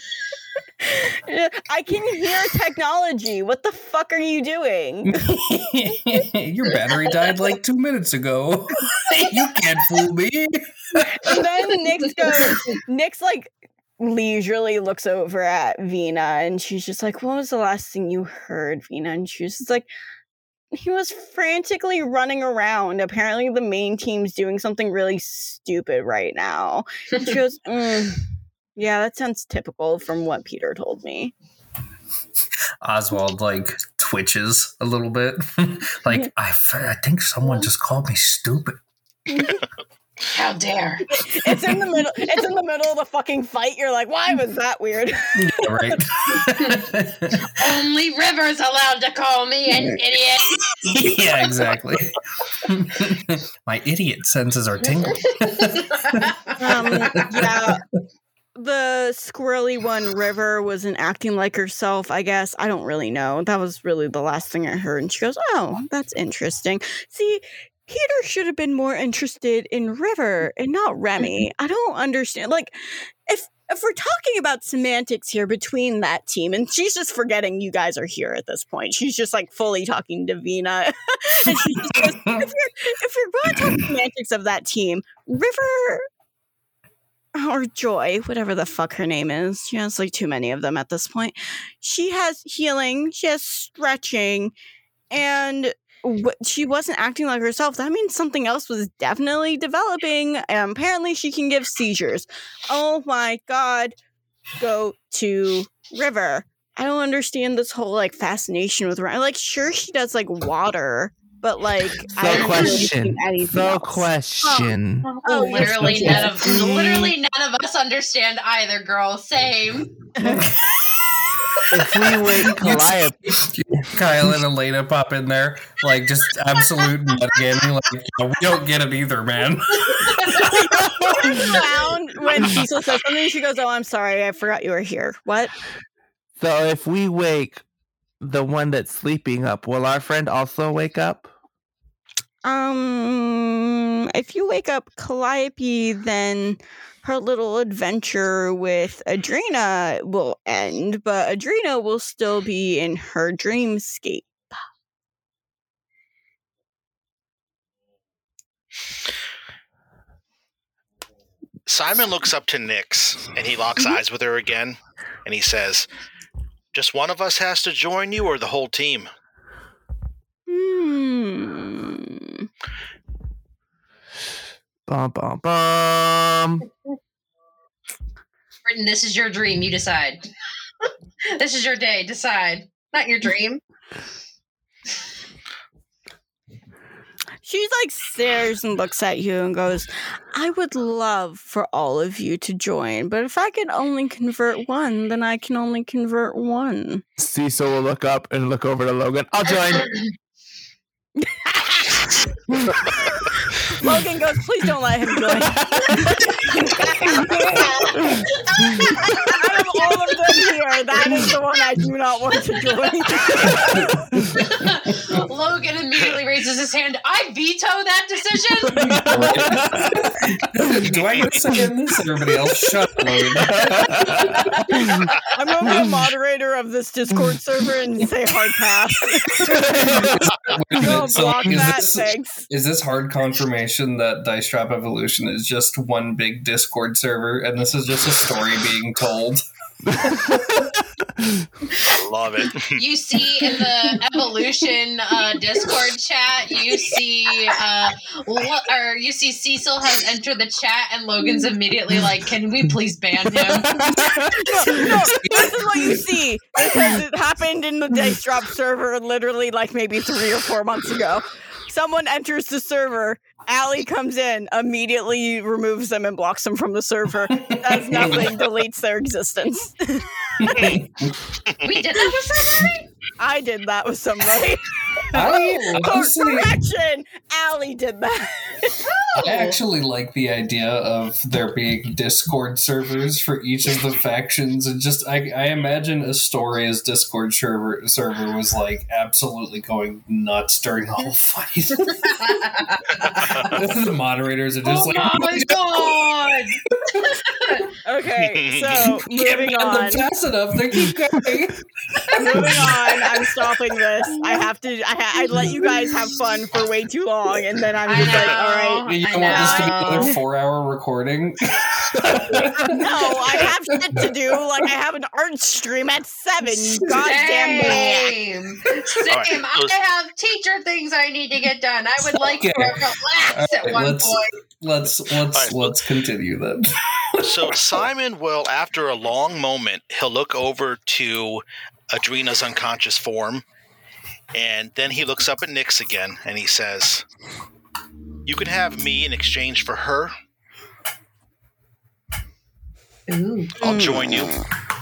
I can hear technology. What the fuck are you doing? Your battery died like two minutes ago. you can't fool me. And then Nyx goes, Nyx like leisurely looks over at Vina and she's just like, What was the last thing you heard, Vina? And she's just like, he was frantically running around. Apparently, the main team's doing something really stupid right now. She goes, "Mm, Yeah, that sounds typical from what Peter told me. Oswald like twitches a little bit. like I, f- I think someone just called me stupid. How dare. It's in the middle. It's in the middle of the fucking fight. You're like, why was that weird? Yeah, right. Only River's allowed to call me an idiot. yeah, exactly. My idiot senses are tingling. Um, yeah. The squirrely one, River, wasn't acting like herself, I guess. I don't really know. That was really the last thing I heard. And she goes, Oh, that's interesting. See, Peter should have been more interested in River mm. and not Remy. I don't understand. Like, if if we're talking about semantics here between that team, and she's just forgetting you guys are here at this point. She's just like fully talking to Vina. and she just goes, if you're if you're going to talk semantics of that team, River or Joy, whatever the fuck her name is. She has like too many of them at this point. She has healing, she has stretching, and she wasn't acting like herself. That means something else was definitely developing. And apparently, she can give seizures. Oh my god. Go to River. I don't understand this whole like fascination with Ryan. Like, sure, she does like water, but like, I don't question. anything So else. question. Oh, oh, yes, literally yes, none of literally none of us understand either, girl. Same. If we wait Calliope, Kyle and Elena pop in there, like just absolute metagaming. Like "Yeah, we don't get it either, man. turns when Cecil says something. She goes, "Oh, I'm sorry, I forgot you were here." What? so if we wake the one that's sleeping up, will our friend also wake up? Um, if you wake up Calliope, then her little adventure with Adrena will end, but Adrena will still be in her dreamscape. Simon looks up to Nyx and he locks eyes with her again and he says, Just one of us has to join you or the whole team? Hmm. Bum bum bum. Britain, this is your dream. You decide. this is your day. Decide. Not your dream. She's like stares and looks at you and goes, I would love for all of you to join, but if I can only convert one, then I can only convert one. Cecil will look up and look over to Logan. I'll join. Logan goes, please don't let him join. Out of all of them here, that is the one I do not want to join. Logan immediately raises his hand. I veto that decision. Do I get a say in this? Everybody else, shut up, Logan. I'm going to be a moderator of this Discord server and say hard pass. Wait a minute, so block is that, this- thanks. Is this hard confirmation that Dice Drop Evolution is just one big Discord server and this is just a story being told? I love it. You see in the evolution uh, Discord chat, you see, uh, lo- or you see Cecil has entered the chat, and Logan's immediately like, "Can we please ban him?" no, no, this is what you see because it happened in the Dice Drop server literally like maybe three or four months ago. Someone enters the server, Allie comes in, immediately removes them and blocks them from the server. Does nothing, deletes their existence. We did that with somebody. I did that with somebody. Oh, I Cor- correction, Allie did that. I oh. actually like the idea of there being Discord servers for each of the factions, and just I, I imagine Astoria's Discord server server was like absolutely going nuts during the whole fight. the moderators are just oh like, my god! Okay, so moving ban them on. fast enough. They keep going. moving on. I'm stopping this. I have to. I, ha- I let you guys have fun for way too long, and then I'm just like, know. all right. You I don't want this to be know. another four-hour recording. No, I have shit to do. Like I have an art stream at seven. You goddamn maniac. Same. Same. All right, I have teacher things I need to get done. I would like Okay. to relax at All right, one let's- point. Let's let's Alright, so- let's continue then. So Simon will, after a long moment, he'll look over to Adrena's unconscious form, and then he looks up at Nyx again, and he says, "You can have me in exchange for her. Ooh. I'll join you.